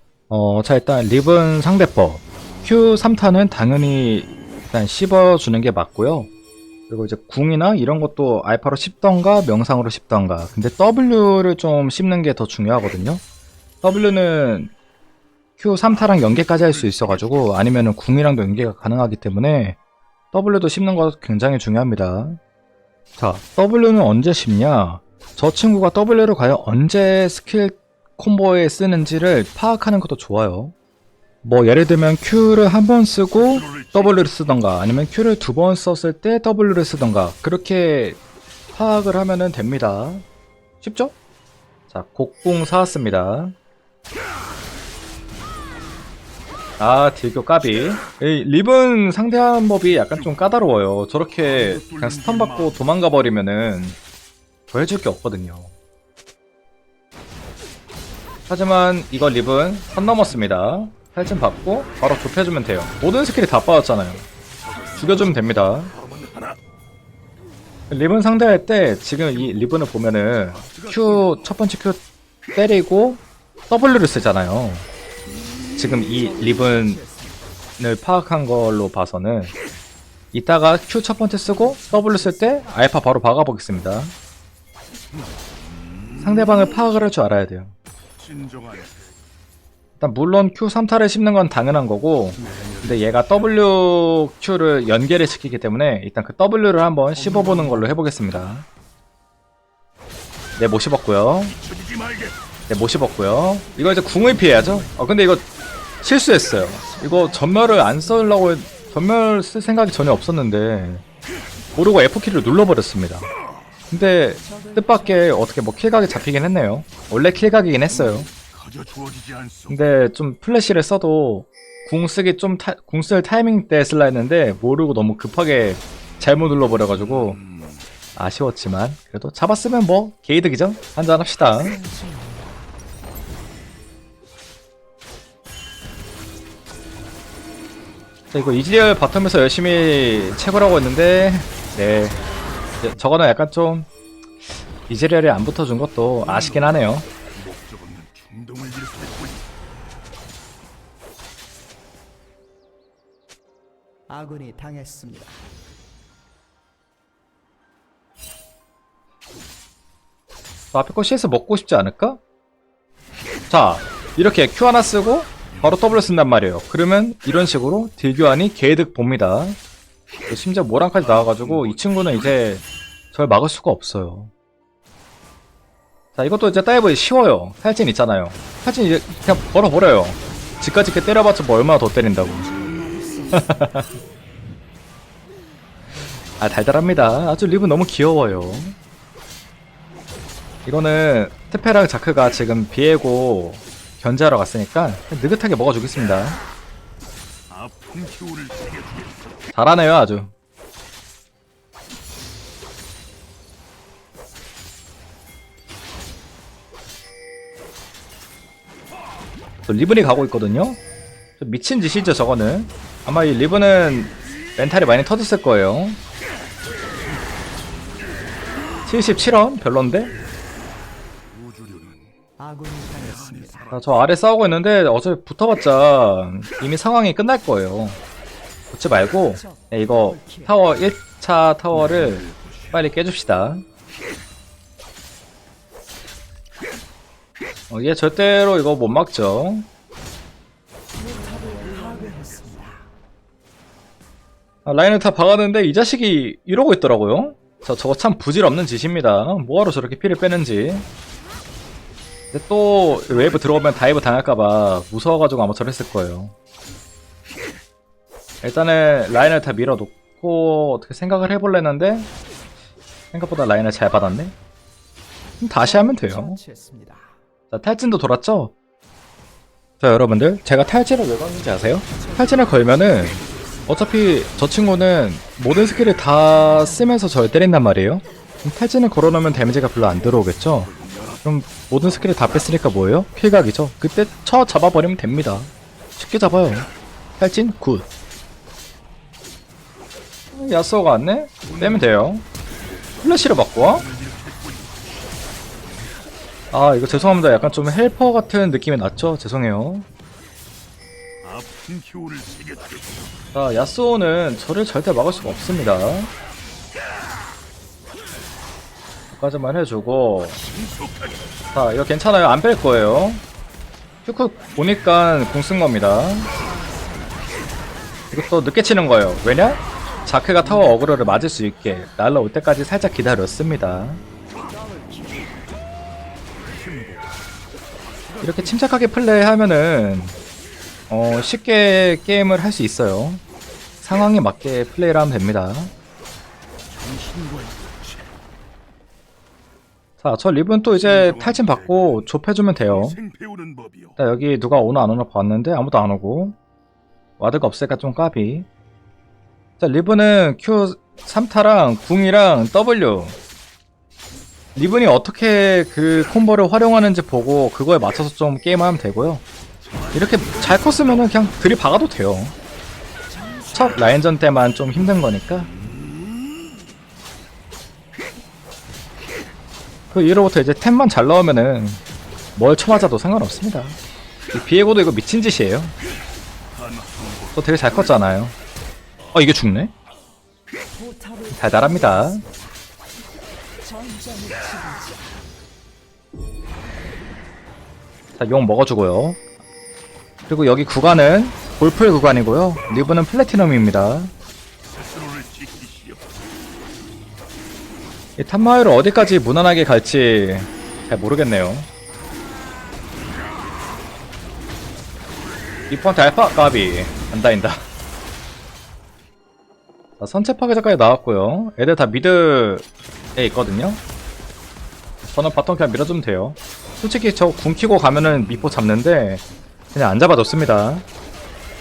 어, 자 일단 리븐 상대법 Q 3타는 당연히 일단 씹어주는 게 맞고요. 그리고 이제 궁이나 이런 것도 알파로 씹던가 명상으로 씹던가. 근데 W를 좀 씹는 게 더 중요하거든요. W는 Q 3타랑 연계까지 할 수 있어가지고 아니면은 궁이랑도 연계가 가능하기 때문에 W도 씹는 거 굉장히 중요합니다. 자, W는 언제 씹냐? 저 친구가 W를 과연 언제 스킬 콤보에 쓰는지를 파악하는 것도 좋아요. 뭐 예를 들면 Q를 한 번 쓰고 W를 쓰던가 아니면 Q를 두 번 썼을 때 W를 쓰던가 그렇게 파악을 하면은 됩니다. 쉽죠? 자, 곡궁 사왔습니다. 아, 딜교 까비. 이 립은 상대하는 법이 약간 좀 까다로워요. 저렇게 그냥 스턴 받고 도망가 버리면은 더 해줄 게 없거든요. 하지만 이거 립은 선 넘었습니다. 탈진 받고 바로 좁혀주면 돼요. 모든 스킬이 다 빠졌잖아요. 죽여주면 됩니다. 립은 상대할 때 지금 이 리븐을 보면은 Q 첫 번째 Q 때리고 W를 쓰잖아요. 지금 이 리븐을 파악한 걸로 봐서는 이따가 Q 첫 번째 쓰고 W 쓸 때 알파 바로 박아보겠습니다. 상대방을 파악을 할 줄 알아야 돼요. 일단 물론 Q 3타를 씹는 건 당연한 거고 근데 얘가 WQ를 연계를 시키기 때문에 일단 그 W를 한번 씹어보는 걸로 해보겠습니다. 네, 못 씹었고요. 네, 못 씹었고요. 이거 이제 궁을 피해야죠. 어, 근데 이거 실수했어요. 이거 전멸을 안 쓰려고 했- 전멸 쓸 생각이 전혀 없었는데 모르고 F키를 눌러버렸습니다. 근데 뜻밖의 어떻게 뭐 킬각이 잡히긴 했네요. 원래 킬각이긴 했어요. 근데 좀 플래시를 써도 궁 쓰기 좀 궁 쓸 타이밍 때 쓸라 했는데 모르고 너무 급하게 잘못 눌러버려가지고 음, 아쉬웠지만 그래도 잡았으면 뭐 게이득이죠 한잔 합시다 자 이거 이지리얼 바텀에서 열심히 채굴하고 있는데 네 저거는 약간 좀 이지리얼이 안 붙어준 것도 아쉽긴 하네요 아군이 당했습니다. 앞에 거 CS 먹고 싶지 않을까? 자, 이렇게 Q 하나 쓰고 바로 W 쓴단 말이에요. 그러면 이런 식으로 딜교환이 개이득 봅니다. 심지어 모랑까지 나와가지고 이 친구는 이제 절 막을 수가 없어요. 자, 이것도 이제 다이브 쉬워요. 탈진 있잖아요. 탈진 이제 그냥 벌어버려요. 집까지 이렇게 때려봤자 뭐 얼마나 더 때린다고. 아, 달달합니다. 아주 립은 너무 귀여워요. 이거는 테페랑 자크가 지금 비에고 견제하러 갔으니까 느긋하게 먹어주겠습니다. 잘하네요 아주. 또 리븐이 가고 있거든요. 저 미친 짓이죠 저거는. 아마 이 리븐은 멘탈이 많이 터졌을 거예요. 77원 별론데? 당했습니다. 아, 저 아래 싸우고 있는데 어차피 붙어봤자 이미 상황이 끝날 거예요. 붙지 말고 네, 이거 타워 1차 타워를 빨리 깨줍시다. 어, 얘 절대로 이거 못 막죠. 아, 라인을 다 박았는데 이 자식이 이러고 있더라고요. 저 저거 참 부질없는 짓입니다. 뭐하러 저렇게 피를 빼는지. 근데 또 웨이브 들어오면 다이브 당할까봐 무서워가지고 아마 저랬을 거예요. 일단은 라인을 다 밀어놓고 어떻게 생각을 해볼랬는데 생각보다 라인을 잘 받았네. 그럼 다시 하면 돼요. 자, 탈진도 돌았죠? 자, 여러분들, 제가 탈진을 왜 걸는지 아세요? 탈진을 걸면은, 어차피 저 친구는 모든 스킬을 다 쓰면서 저를 때린단 말이에요? 탈진을 걸어놓으면 데미지가 별로 안 들어오겠죠? 그럼 모든 스킬을 다 뺐으니까 뭐예요? 킬각이죠? 그때 쳐 잡아버리면 됩니다. 쉽게 잡아요. 탈진? 굿. 어, 야스오가 왔네? 빼면 돼요. 플래시를 와? 아 이거 죄송합니다 약간 좀 헬퍼 같은 느낌이 났죠 죄송해요. 자 야스오는 저를 절대 막을 수가 없습니다 여기까지만 해주고 자 이거 괜찮아요 안 뺄 거예요 큐크 보니까 공쓴 겁니다 이것도 늦게 치는 거예요 왜냐? 자크가 타워 어그로를 맞을 수 있게 날라올 때까지 살짝 기다렸습니다 이렇게 침착하게 플레이하면은 어, 쉽게 게임을 할 수 있어요. 상황에 맞게 플레이를 하면 됩니다. 자, 저 립은 또 이제 탈진 받고 좁혀주면 돼요. 자, 여기 누가 오나 안 오나 봤는데 아무도 안 오고 와드가 없으니까 좀 까비. 자, 리븐은 Q 3타랑 궁이랑 W 리븐이 어떻게 그 콤보를 활용하는지 보고 그거에 맞춰서 좀 게임하면 되고요. 이렇게 잘 컸으면은 그냥 들이 박아도 돼요. 첫 라인전 때만 좀 힘든 거니까. 그 이후로부터 이제 템만 잘 나오면은 뭘 쳐맞아도 상관없습니다. 이 비에고도 이거 미친 짓이에요. 또 되게 잘 컸잖아요. 어 이게 죽네? 달달합니다. 자, 용 먹어주고요. 그리고 여기 구간은 골풀 구간이고요. 리브는 플래티넘입니다. 이 탑마을을 어디까지 무난하게 갈지 잘 모르겠네요. 리퍼한테 알파 까비 안 다인다. 자, 선체 파괴자까지 나왔고요. 애들 다 미드에 있거든요. 저는 바텀 그냥 밀어주면 돼요. 솔직히 저 궁 키고 가면은 미포 잡는데 그냥 안 잡아줬습니다.